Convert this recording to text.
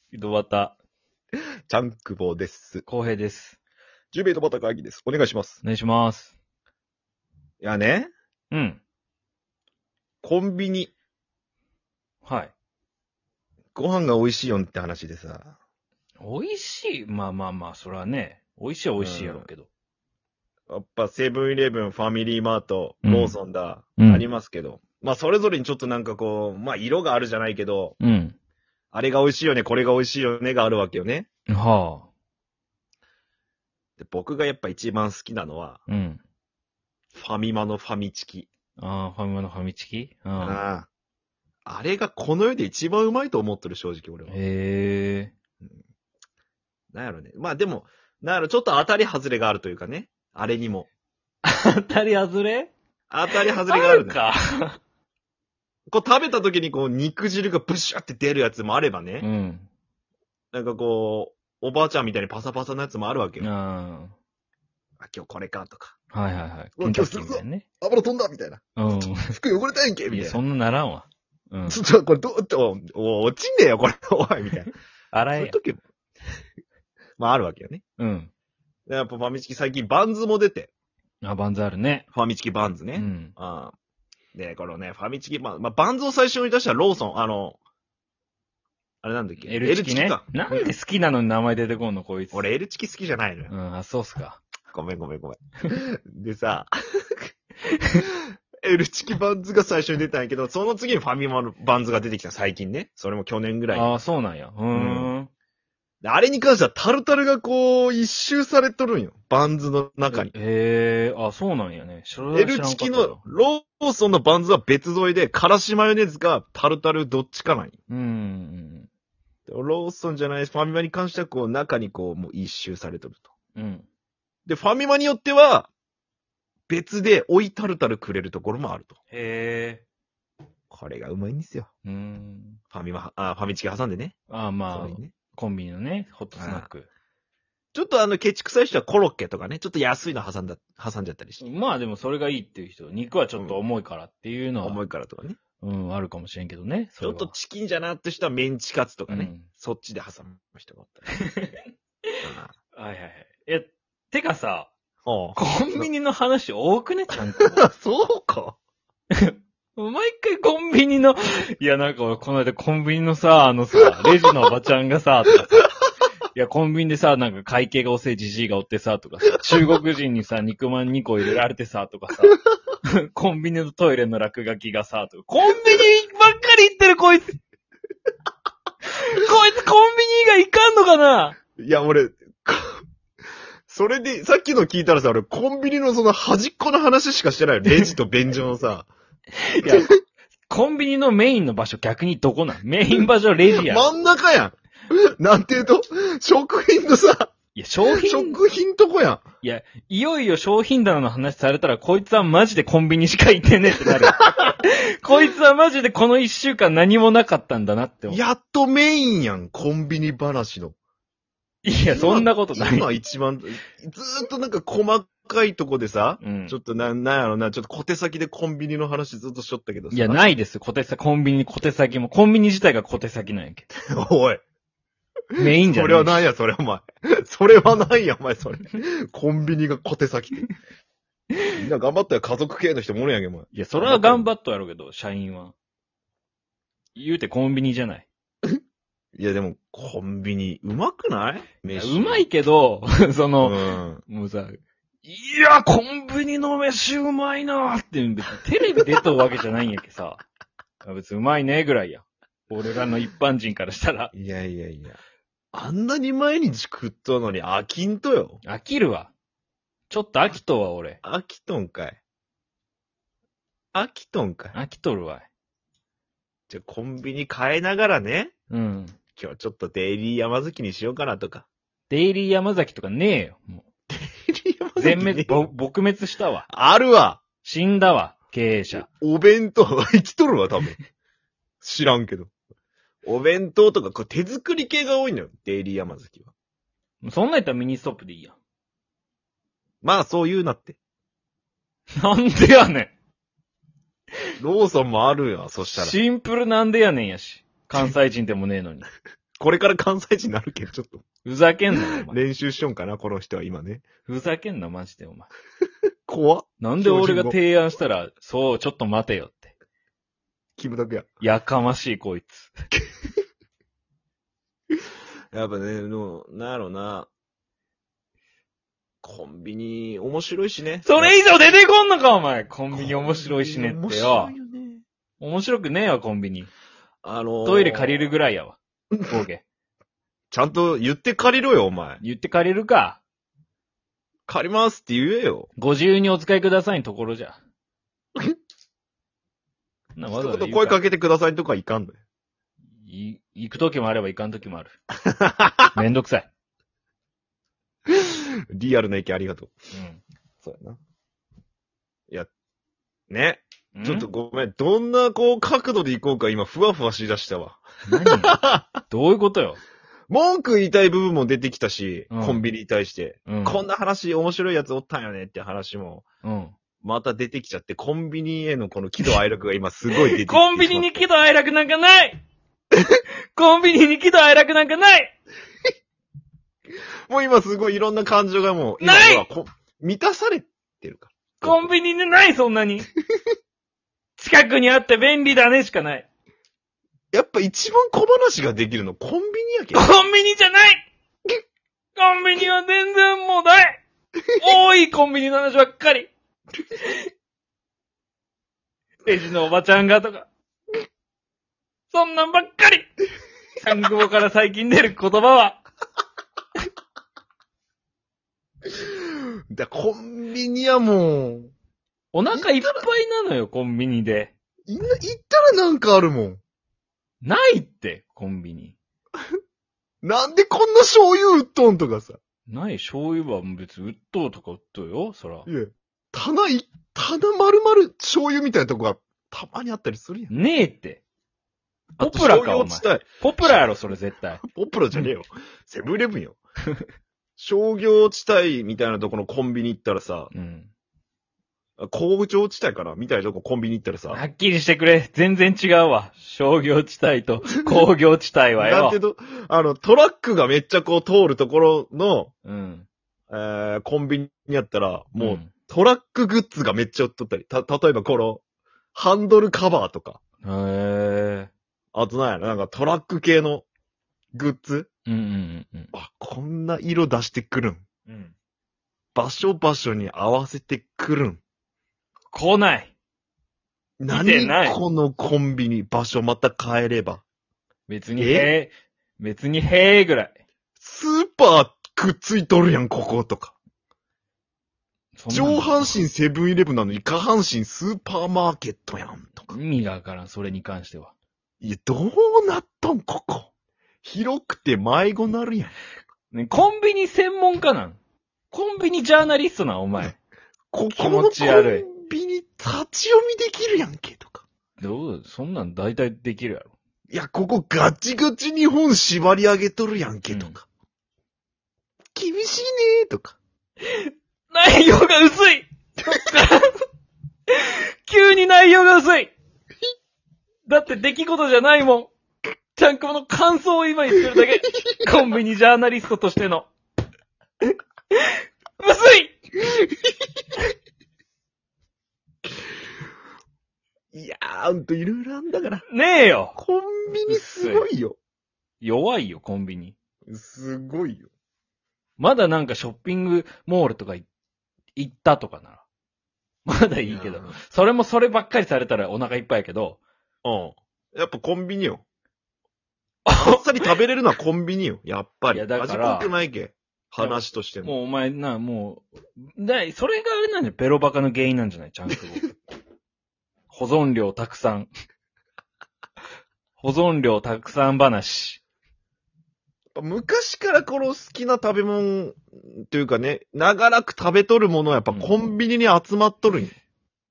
井戸端、チャンクボです。浩平です。ジュベイトバタカアギです。お願いします。お願いします。いやね、うん。コンビニ、はい。ご飯が美味しいよって話でさ、美味しい。まあまあまあ、そらね、美味しいは美味しいやろうけど。やっぱセブンイレブン、ファミリーマート、うんローソンだ、うんありますけど、まあそれぞれにちょっとなんかこう、まあ色があるじゃないけど、うん。あれが美味しいよね、これが美味しいよねがあるわけよね。はで僕がやっぱ一番好きなのは、あ。うん。ファミマのファミチキ。ああ、ファミマのファミチキああ。あああれがこの世で一番うまいと思ってる、正直俺は。へえ。なんやろね。まあでも、なんやろ、ちょっと当たり外れがあるというかね。あれにも。当たり外れ当たり外れが外れがああるるね。か。こう食べた時にこう肉汁がブシュって出るやつもあればうね。ん。なんかこう、おばあちゃんみたいにパサパサのやつもあるわけよ。ああ今日これかとか。あ。はいはいはい。うわ今日するぞケンタッキーみたいなね。油飛んだみたいな。う服汚れたいんけん。いや、そんなならんわ。うん。ょっとこれどうって、おお落ちんねえよ、これ。 おい、みたいな。洗そういえう。時も。まああるわけよね。うん。でやっぱファミチキ最近バンズも出て。あ、バンズあるね。ファミチキバンズね。うん。ああ。で、このね、ファミチキ、まあ、まあ、バンズを最初に出したローソン、あの、あれなんだっけ L チキねか。。なんで好きなのに名前出てこんの、こいつ。。俺 L チキ好きじゃないのよう。ん、あ、そうっすか。ごめんごめんごめん。でさ、L チキバンズが最初に出たんやけど、その次にファミマのバンズが出てきた最近ね。それも去年ぐらいにああ、そうなんや。うーん。であれに関してはタルタルがこう、一周されとるんよ。バンズの中に。へえ、あ、そうなんやね。 L チキの、ローソンのバンズは別添えで、からしマヨネーズがタルタルどっちかなんようんうんローソンじゃない、ファミマに関しては、こう、中にこう、もう一周されてると。うん。うん。で、ファミマによっては、別で追いタルタルくれるところもあると。へえ。これがうまいんですよ。うーん。ファミマ、あ、ファミチキ挟んでね。あまそれあ、にね。コンビニのね、ホットスナック。ちょっとあの、ケチくさい人はコロッケとかね、ちょっと安いの挟んだ、挟んじゃったりして。まあでもそれがいいっていう人、肉はちょっと重いからっていうの重は、いからとかね。うん、あるかもしれんけどね。ちょっとチキンじゃなって人はメンチカツととかね。。そっちで挟む人がおった り。ああうんはいはいはい。え、てかさ、おうコンビニの話多く ね、ちゃんと。そうか。毎回コンビニの、いやなんか俺この間コンビニのさ、あのさ、レジのおばちゃんがさ、とかさ、いやコンビニでさ、なんか会計がおせえじじいがおってさ、とかさ、中国人にさ、肉まん2個入れられてさ、とかさ、コンビニのトイレの落書きがさ、とか、コンビニばっかり行ってるこいつこいつコンビニ以外行かんのかないや、俺、こそれで、さっきの聞いたらさ、俺、コンビニのその端っこの話しかしてないよ。レジと便所のさ。いや、コンビニのメインの場所逆にどこなんメイン場所レジやろ。真ん中やん。なんていうと、食品のさ、いや、商品食品とこやん。いよいよ商品棚の話されたら、こいつはマジでコンビニしか行ってねえって なる。こいつはマジでこの一週間何もなかったんだなって思う。いや、やっとメインやん、コンビニ話の。そんなことない。今一番、ずーっとなんか細かいとこでさ、うんちょっとなん、なんやろな、ちょっと小手先でコンビニの話ずっとしとったけどさ。いや、ないです。小手先、コンビニ、小手先も。コンビニ自体が小手先なんやけおい。ど。メインじゃそれねはえしなんや、それ、お前。それはなんや、お前、それ。コンビニが小手先って。みんな頑張ったよ、家族系の人もおるやんけ、お前。いや、それは頑張っとやろうけど、社員は。言うてコンビニじゃない。いや、でも、コンビニ、うまくないいや飯。うまいけど、 その、うん。もうさ、いや、コンビニの飯うまいなーって言うんで、テレビ出とるわけじゃないんやけさ。 あ別にうまいねぐらいや。俺らの一般人からしたら。いやいやいや。あんなに毎日食っとうのに飽きんとよ。飽きるわ。ちょっと飽きとは俺。飽きとんかい。飽きとんかい。飽きとるわ。じゃあ、コンビニ変えながらね、うん。今日ちょっとデイリー山崎にしようかなとか。デイリー山崎とかねえよ。もデイリー山う崎全 滅、ぼ撲滅したわ。あるわ死んだわ、経営者。お弁当、生きとるわ、多分。知らんけど。お弁当とか、こう手作り系が多いのよ、デイリー山崎は。そんなんやったらミニストップでいいやん。まあ、そう言うなって。なんでやねローソンもあるよ、そん。したら。シンプルなんでやねんやし。関西人でもねえのに。これから関西人になるけど、ちょっと。ふざけんな よ、お前。練習しよんかな、この人は今ね。ふざけんな、マジで、お前。怖っなんで俺が提案したら、そう、ちょっと待てよって。キムタクや。やかましい、こいつ。やっぱね、でもう、なんやろな。コンビニ、面白いしね。 それ以上出てこんのか、お前。コンビニ面白いしねコンビってニよ面白い。よね。面白くねえわ、コンビニ。あのートイレ借りるぐらいやわ。ボケ。ちゃんと言って借りろよ、お前。言って借りるか。借りますって言えよ。ご自由にお使いくださいのところじゃ。なわざ一わざ言言う声かかけてくださいとかいかんのよ。い行くときもあれば行かんときもある。 めんどくさい。リアルな意見ありがとう。そうやな。いや、ね。うん。ちょっとごめん。どんな、こう、角度でいこうか、今、ふわふわしだしたわ。ん。何どういうことよ。文句言いたい部分も出てきたし、うんコンビニに対して。うん。こんな話、面白いやつおったんよねって話も、うん。また出てきちゃって、コンビニへのこの喜怒哀楽が今すごい出てきて。 コンビニに喜怒哀楽なんかない コンビニに喜怒哀楽なんかないもう今すごいいろんな感情がもう、今ないほらこ満たされてるから。コンビニにないそんな に近くにあって便利だねしかない。やっぱ一番小話ができるのコンビニや けんコ。ンビニじゃないコンビニは全然もうない多いコンビニの話ばっか りレジのおばちゃんがとか。そんなんばっか り三久保から最近出る言葉は、だからコンビニはもう、お腹いっぱいなのよ、コンビニで。いな、行ったらなんかあるもん。ないって、コンビニ。なんでこんな醤油売っとんとかさ。ない醤油は別に売っとうとか売っとうよ、そら。いや、棚い、棚丸々醤油みたいなとこがたまにあったりするやん。ねえって。ポプあラと醤か、油お落前ち。たい。ポプラやろ、それ絶対。ポプラじゃねえよ。セブンイレブンよ。商業地帯みたいなとこのコンビニ行ったらさ、うん。工場地帯かなみたいなとこコンビニ行ったらはさ、っきりしてくれ。全然違うわ。商業地 帯と工業地帯はなんよてい。うと、あの、トラックがめっちゃこう通るところの、うん。えー、コンビニにあったら、もう、んトラックグッズがめっちゃ売っとったり、た、例えばこの、ハンドルカバーとか、へえ。あとなんやろ、なんかトラック系のグッズうんうんうんあ、こんな色出してくるん。うん。うん。場所場所に合わせてくるん。来ない。見て何ないこのコンビニ、場所また変えれば。別に、えへえ。別に、へえぐらい。スーパーくっついとるやん、こことか。そんなの上半身セブンイレブンなのに下半身スーパーマーケットやん、とか。意味がわからん、それに関しては。いや、どうなっとん、ここ。広くて迷子なるやん。ね、コンビニ専門家なんコンビニジャーナリストなん、お前。こ気こ持のコち悪いンビニ立ち読みできるやんけ、とか。どうそんなん大体できるやろ。いや、ここガチガチ日本縛り上げとるやんけ、とか。厳しいねー、とか。内容が薄い急に内容が薄いだって出来事じゃないもん。ちゃんこの感想を今言ってるだけ。コンビニジャーナリストとしての。薄いいやー、ほんといろいろあんだから。ねえよコンビニすごいよ。弱いよ、コンビニ。すごいよ。まだなんかショッピングモールとかい行ったとかなら。まだいいけどう。それもそればっかりされたらお腹いっぱいやけど。ん。やっぱコンビニ よ。あっさり食べれるのはコンビニよ。やっぱり。いやだから味濃くないけ。話としても。もうお前な、もう、だい、それがあれなんじゃ、ベロバカの原因なんじゃないちゃんと。保存量たくさん。保存量たくさん話。昔からこの好きな食べ物、というかね、長らく食べとるものはやっぱコンビニに集まっとるんよ。